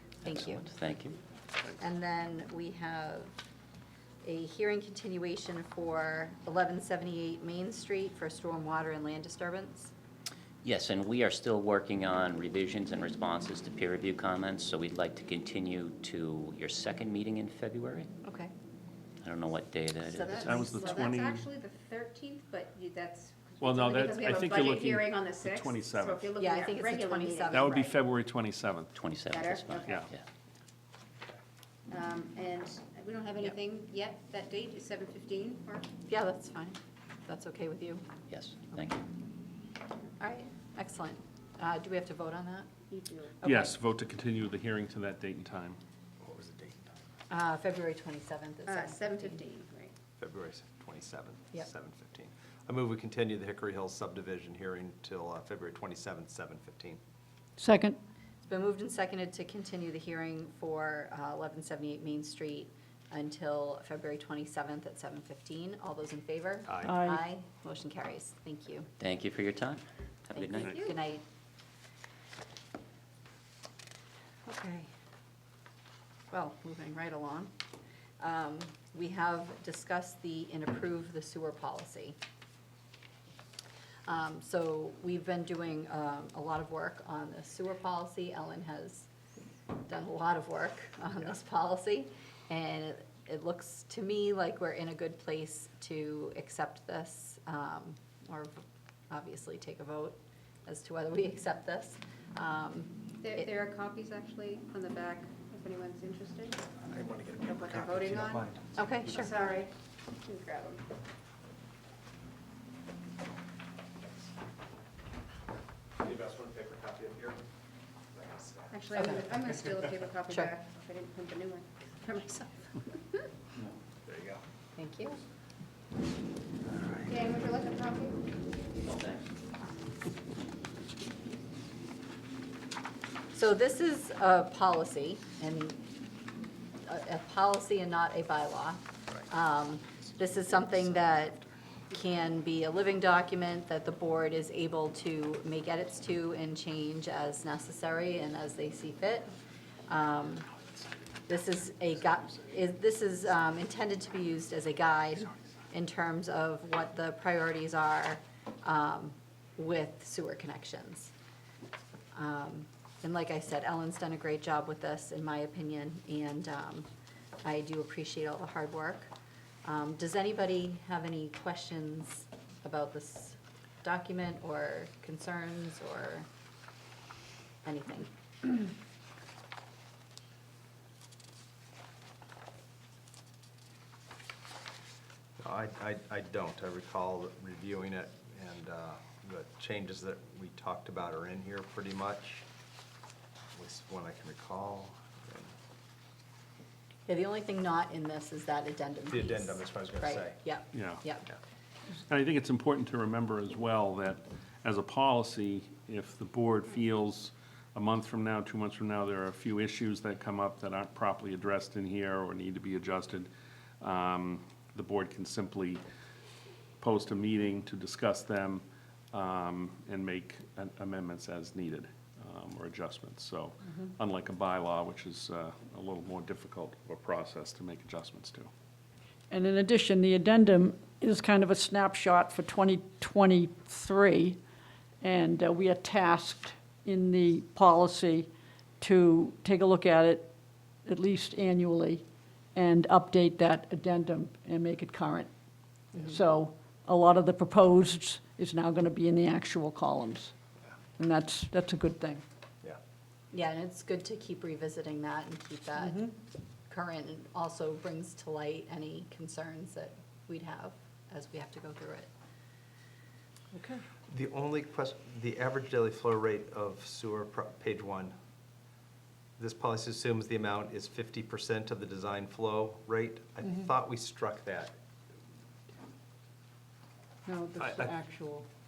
Thank you. Excellent. Thank you. And then we have a hearing continuation for 1178 Main Street for stormwater and land disturbance. Yes, and we are still working on revisions and responses to peer review comments, so we'd like to continue to your second meeting in February. Okay. I don't know what day that is. So that's- That was the Well, 20 that's actually the thirteenth, but you, that's. Well, no, only that's- because we I have a think you're budget looking Hearing on the the sixth. 27th. So if you're looking Yeah, I at think it's the regular meeting, 27th. That would be right. February 27th. 27th is Better? fine. Okay. Yeah. Um, and we don't have Yep. anything yet, that date is seven fifteen, or? Yeah, that's fine. That's okay with you. Yes, thank you. All right, excellent. Uh, Do we have to vote on that? You do. Okay. Yes, vote to continue the hearing to that date and time. What was the date? Uh, February 27th Uh, at seven 7:15. fifteen, right. February s- 27th, Yep. 7:15. I move we continue the Hickory Hills subdivision hearing till uh, February 27th, 7:15. Second. It's been moved and seconded to continue the hearing for uh, 1178 Main Street until February 27th at 7:15. All those in favor? Aye. Aye. Motion carries. Thank you. Thank you for your time. Have a Thank good you. night. Good night. Okay. Well, moving right along. Um, We have discussed the, and approved the sewer policy. Um, So we've been doing um, a lot of work on the sewer policy. Ellen has done a lot of work on this policy. And it- it looks to me like we're in a good place to accept this, um, or obviously take a vote as to whether we accept this. Um, There, it- there are copies actually on the back, if anyone's interested. I want to get a paper copy, voting on. Okay, I'm sure. Sorry, can grab them. you guys want a paper copy up here? Actually, I'm gonna, Okay. I'm gonna steal a paper copy Sure. back, if I didn't print the new one for myself. There you go. Thank you. Dan, would you like a copy? So this is a policy and uh, a, a policy and not a bylaw. Um, This is something that can be a living document that the board is able to make edits to and change as necessary and as they see fit. Um, This is a gu- is, this is um, intended to be used as a guide in terms of what the priorities are, um, with sewer connections. Um, And like I said, Ellen's done a great job with this, in my opinion, and um, I do appreciate all the hard work. Um, Does anybody have any questions about this document or concerns or anything? No, I, I, I don't. I recall reviewing it, and uh, the changes that we talked about are in here pretty much, at least one I can recall. And Yeah, the only thing not in this is that addendum The piece. addendum is what I was gonna Right, say. Yep. Yeah. Yep, yeah. And I think it's important to remember as well that as a policy, if the board feels a month from now, two months from now, there are a few issues that come up that aren't properly addressed in here or need to be adjusted, um, the board can simply post a meeting to discuss them um, and make an- amendments as needed um, or adjustments. So unlike a bylaw, which is uh, a little more difficult of a process to make adjustments to. And in addition, the addendum is kind of a snapshot for 2023, and uh, we are tasked in the policy to take a look at it at least annually and update that addendum and make it current. So a lot of the proposed is now going to be in the actual columns, and that's, that's a good thing. Yeah. yeah, and it's good to keep revisiting that and keep that current. and also brings to light any concerns that we'd have as we have to go through it. Okay. The only question, the average daily flow rate of sewer, pro- page one. This policy assumes the amount is fifty percent of the design flow rate. I Mm-hmm. thought we struck that. No, I- that's the I- actual.